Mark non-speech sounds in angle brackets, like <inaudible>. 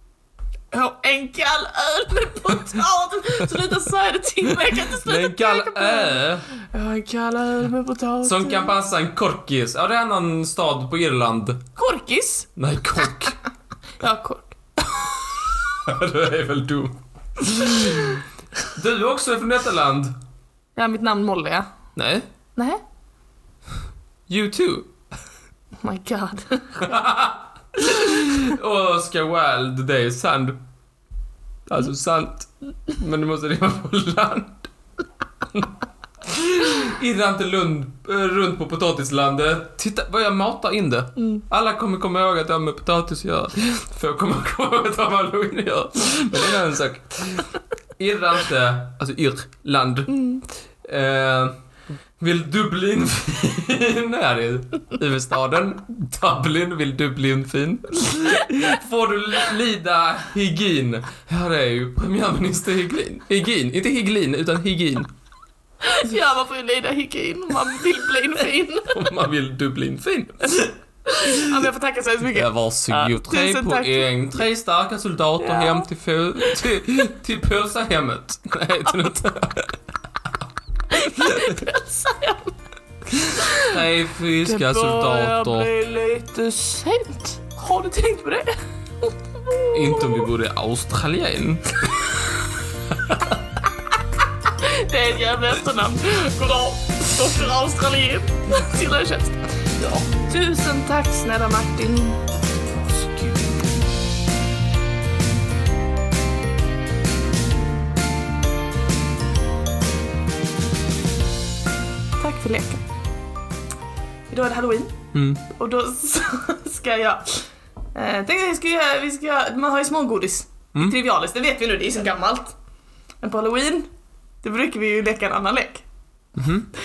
Ja, en kall öl med potatis! Sluta säga det till mig, jag kan inte sluta Nej, en kall tänka på det. ö Ja, en kall öl med potatis. som kan passa en korkis. Ja, det är en annan stad på Irland. Korkis? Nej, kork. <laughs> Ja, kork. du är väl dum. Du är också från detta land. Ja, mitt namn Molly, ja. Nej. Nej. You too. Oh my god. Oscar Wilde, det är sand. Alltså sant. Men du måste rimma på land. Irra inte lund, eh, runt på potatislandet. Titta vad jag matar in det. Alla kommer komma ihåg att det har med potatis att göra. För jag kommer komma ihåg att det har med halloween att göra. Men det är en annan sak. Irra inte, alltså Irland. Eh, vill Dublin fin? Här är huvudstaden. Dublin vill Dublin fin. Får du lida hygien? Ja, det är ju premiärminister Hygien. Hygien, inte Hyglin, utan hygien. <laughs> Ja, man får ju lida hygien om man vill bli en fin. Om man vill Dublin fin. Ja, men jag får tacka så hemskt mycket. Ja, varsågod. Ja, tre tusen tack. poäng. Tre starka soldater Ja. hem till, fö- till, till Pölsahemmet. Nej, det heter det inte. Tre friska soldater. bli lite sent. Har du tänkt på det? Inte om vi bodde i Australien. Det är ett jävla efternamn. Goddag, doktor Australien. Till er tjänst. Ja. Tusen tack snälla Martin. Tack för leken. Idag är det halloween Mm. och då s- ska jag... Eh, tänkte vi ska göra, vi ska, göra- man har ju smågodis. Mm. Trivialis, det vet vi nu, det är så gammalt. Men på halloween, då brukar vi ju leka en annan lek. Mhm.